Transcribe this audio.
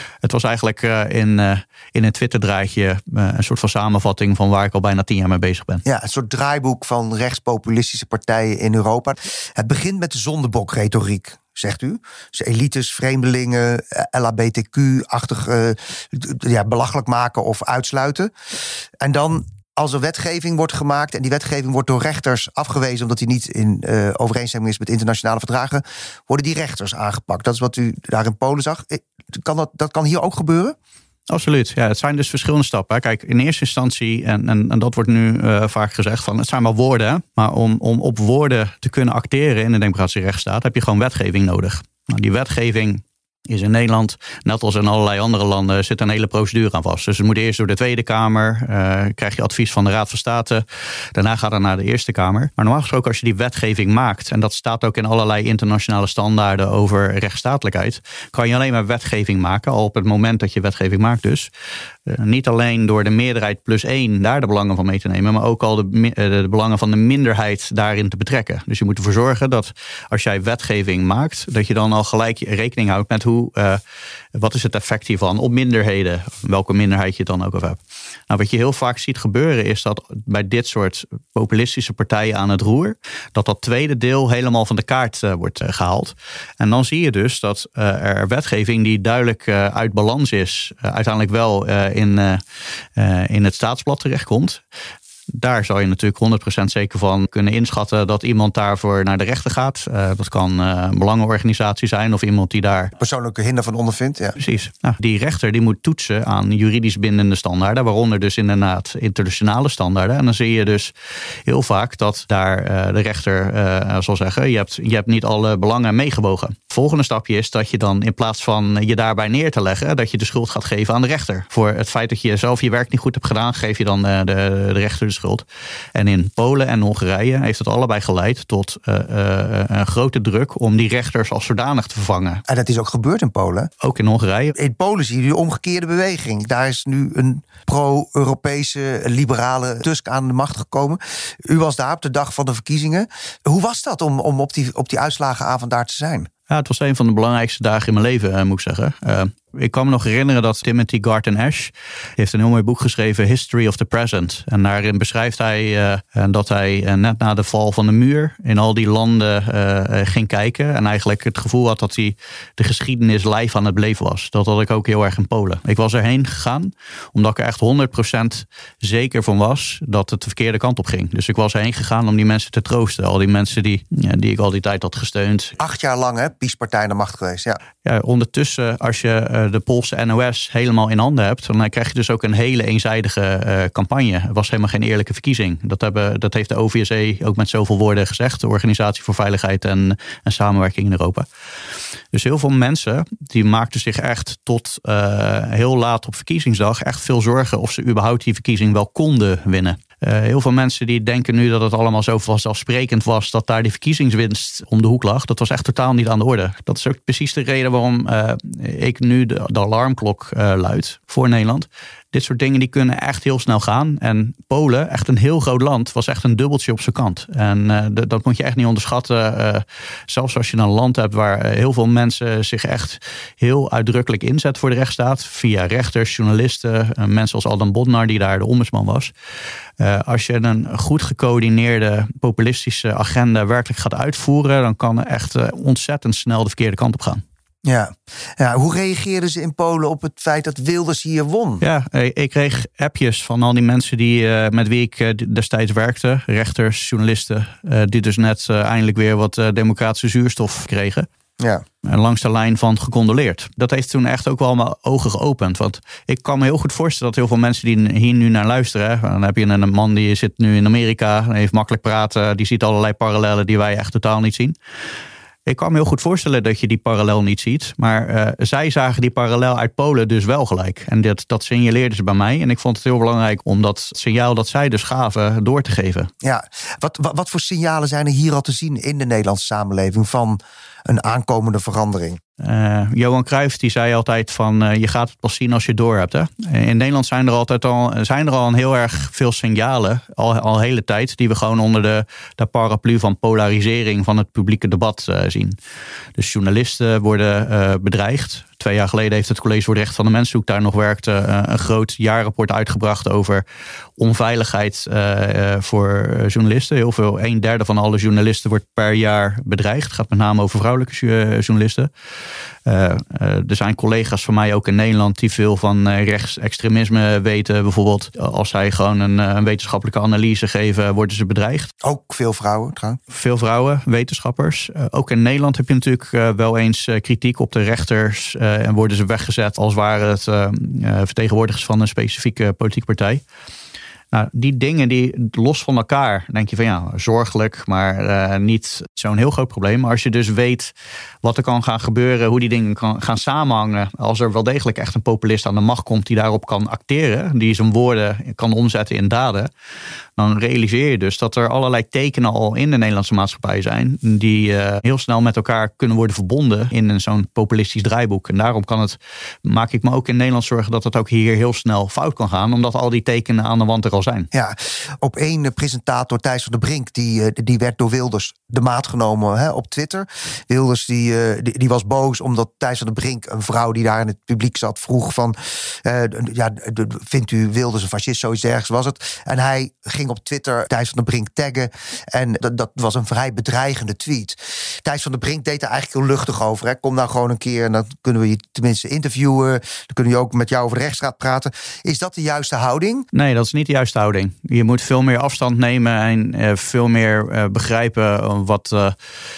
Het was eigenlijk in, in een Twitter-draadje een soort van samenvatting van waar ik al bijna tien jaar mee bezig ben. Ja, een soort draaiboek van rechtspopulistische partijen in Europa. Het begint met de zondebok-retoriek zegt u. Dus elites, vreemdelingen, LHBTQ-achtig uh, ja, belachelijk maken of uitsluiten. En dan als er wetgeving wordt gemaakt en die wetgeving wordt door rechters afgewezen omdat die niet in uh, overeenstemming is met internationale verdragen, worden die rechters aangepakt. Dat is wat u daar in Polen zag. Kan dat, dat kan hier ook gebeuren? Absoluut. Ja, het zijn dus verschillende stappen. Kijk, in eerste instantie, en, en, dat wordt nu uh, vaak gezegd, van het zijn wel woorden. Maar om, om op woorden te kunnen acteren in een democratische rechtsstaat heb je gewoon wetgeving nodig. Nou, die wetgeving is in Nederland, net als in allerlei andere landen, zit een hele procedure aan vast. Dus het moet eerst door de Tweede Kamer, uh, krijg je advies van de Raad van State, daarna gaat het naar de Eerste Kamer. Maar normaal gesproken, als je die wetgeving maakt, en dat staat ook in allerlei internationale standaarden over rechtsstatelijkheid, kan je alleen maar wetgeving maken, al op het moment dat je wetgeving maakt dus. Uh, niet alleen door de meerderheid plus één daar de belangen van mee te nemen, maar ook al de, uh, de belangen van de minderheid daarin te betrekken. Dus je moet ervoor zorgen dat als jij wetgeving maakt, dat je dan al gelijk rekening houdt met hoe uh, wat is het effect hiervan op minderheden, welke minderheid je dan ook al hebt. Nou, wat je heel vaak ziet gebeuren is dat bij dit soort populistische partijen aan het roer, dat dat tweede deel helemaal van de kaart wordt gehaald. En dan zie je dus dat er wetgeving die duidelijk uit balans is, uiteindelijk wel in het staatsblad terechtkomt. Daar zou je natuurlijk 100% zeker van kunnen inschatten dat iemand daarvoor naar de rechter gaat. Uh, dat kan uh, een belangenorganisatie zijn of iemand die daar. Persoonlijke hinder van ondervindt, ja. Precies. Nou, die rechter die moet toetsen aan juridisch bindende standaarden, waaronder dus inderdaad internationale standaarden. En dan zie je dus heel vaak dat daar uh, de rechter zal zeggen: je hebt, je hebt niet alle belangen meegewogen. Volgende stapje is dat je dan in plaats van je daarbij neer te leggen, dat je de schuld gaat geven aan de rechter. Voor het feit dat je zelf je werk niet goed hebt gedaan, geef je dan de, de rechter de schuld. En in Polen en Hongarije heeft het allebei geleid tot uh, uh, een grote druk om die rechters als zodanig te vervangen. En dat is ook gebeurd in Polen. Ook in Hongarije. In Polen zie je die omgekeerde beweging. Daar is nu een pro-Europese liberale Tusk aan de macht gekomen. U was daar op de dag van de verkiezingen. Hoe was dat om, om op, die, op die uitslagenavond daar te zijn? Ja, het was een van de belangrijkste dagen in mijn leven, moet ik zeggen. Uh, ik kan me nog herinneren dat Timothy Garton Ash heeft een heel mooi boek geschreven, History of the Present. En daarin beschrijft hij uh, dat hij uh, net na de val van de muur in al die landen uh, ging kijken. En eigenlijk het gevoel had dat hij de geschiedenis live aan het beleven was. Dat had ik ook heel erg in Polen. Ik was erheen gegaan omdat ik er echt 100% zeker van was dat het de verkeerde kant op ging. Dus ik was erheen gegaan om die mensen te troosten. Al die mensen die, ja, die ik al die tijd had gesteund. Acht jaar lang, hè? PiS-partij de macht geweest, ja. Ja, ondertussen, als je de Poolse NOS helemaal in handen hebt, dan krijg je dus ook een hele eenzijdige uh, campagne. Het was helemaal geen eerlijke verkiezing. Dat, hebben, dat heeft de OVSE ook met zoveel woorden gezegd, de Organisatie voor Veiligheid en, en Samenwerking in Europa. Dus heel veel mensen die maakten zich echt tot heel laat op verkiezingsdag echt veel zorgen of ze überhaupt die verkiezing wel konden winnen. Uh, heel veel mensen die denken nu dat het allemaal zo vanzelfsprekend was dat daar die verkiezingswinst om de hoek lag. Dat was echt totaal niet aan de orde. Dat is ook precies de reden waarom uh, ik nu de, de alarmklok uh, luid voor Nederland. Dit soort dingen die kunnen echt heel snel gaan. En Polen, echt een heel groot land, was echt een dubbeltje op zijn kant. En uh, dat moet je echt niet onderschatten. Uh, zelfs als je een land hebt waar heel veel mensen zich echt heel uitdrukkelijk inzetten voor de rechtsstaat. Via rechters, journalisten, mensen als Aldan Bodnar, die daar de ombudsman was. Als je een goed gecoördineerde populistische agenda werkelijk gaat uitvoeren, dan kan er echt ontzettend snel de verkeerde kant op gaan. Ja. ja, hoe reageerden ze in Polen op het feit dat Wilders hier won? Ja, ik kreeg appjes van al die mensen die, uh, met wie ik destijds werkte. Rechters, journalisten, die dus net eindelijk weer wat democratische zuurstof kregen. Ja. En langs de lijn van gecondoleerd. Dat heeft toen echt ook wel mijn ogen geopend. Want ik kan me heel goed voorstellen dat heel veel mensen die hier nu naar luisteren. Dan heb je een man die zit nu in Amerika, heeft makkelijk praten, die ziet allerlei parallellen die wij echt totaal niet zien. Ik kan me heel goed voorstellen dat je die parallel niet ziet. Maar uh, zij zagen die parallel uit Polen dus wel gelijk. En dat, dat signaleerden ze bij mij. En ik vond het heel belangrijk om dat signaal dat zij dus gaven door te geven. Ja, wat, wat voor signalen zijn er hier al te zien in de Nederlandse samenleving van een aankomende verandering? Uh, Johan Cruijff die zei altijd van uh, je gaat het pas zien als je door hebt. Hè? In Nederland zijn er altijd al, zijn er al een heel erg veel signalen, al, al hele tijd, die we gewoon onder de, de paraplu van polarisering van het publieke debat uh, zien. Dus journalisten worden bedreigd. Twee jaar geleden heeft het College voor de Rechten van de Mens, ik daar nog werkte, een groot jaarrapport uitgebracht over onveiligheid voor journalisten. Heel veel, een derde van alle journalisten wordt per jaar bedreigd. Het gaat met name over vrouwelijke journalisten. Er zijn collega's van mij ook in Nederland die veel van rechtsextremisme weten. Bijvoorbeeld als zij gewoon een, een, wetenschappelijke analyse geven, worden ze bedreigd. Ook veel vrouwen trouwens? Veel vrouwen, wetenschappers. ook in Nederland heb je natuurlijk wel eens kritiek op de rechters en worden ze weggezet als waren het vertegenwoordigers van een specifieke politieke partij. Nou, die dingen die los van elkaar, denk je van ja, zorgelijk, maar uh, niet zo'n heel groot probleem. Maar als je dus weet wat er kan gaan gebeuren, hoe die dingen kan gaan samenhangen. Als er wel degelijk echt een populist aan de macht komt die daarop kan acteren, die zijn woorden kan omzetten in daden, dan realiseer je dus dat er allerlei tekenen al in de Nederlandse maatschappij zijn, die uh, heel snel met elkaar kunnen worden verbonden in zo'n populistisch draaiboek. En daarom kan het, maak ik me ook in Nederland zorgen dat het ook hier heel snel fout kan gaan, omdat al die tekenen aan de wand er al zijn. Ja, op één presentator Thijs van der Brink, die, eh, die werd door Wilders de maat genomen hè, op Twitter. Wilders die, eh, die, die, was boos omdat Thijs van der Brink, een vrouw die daar in het publiek zat, vroeg van, ja, vindt u Wilders een fascist, zoiets ergens was het. En hij ging op Twitter Thijs van der Brink taggen en dat, dat was een vrij bedreigende tweet. Thijs van der Brink deed er eigenlijk heel luchtig over. Hè. Kom nou gewoon een keer en dan kunnen we je tenminste interviewen. Dan kunnen we ook met jou over de rechtsraad praten. Is dat de juiste houding? Nee, dat is niet de juiste houding. Je moet veel meer afstand nemen en uh, veel meer begrijpen wat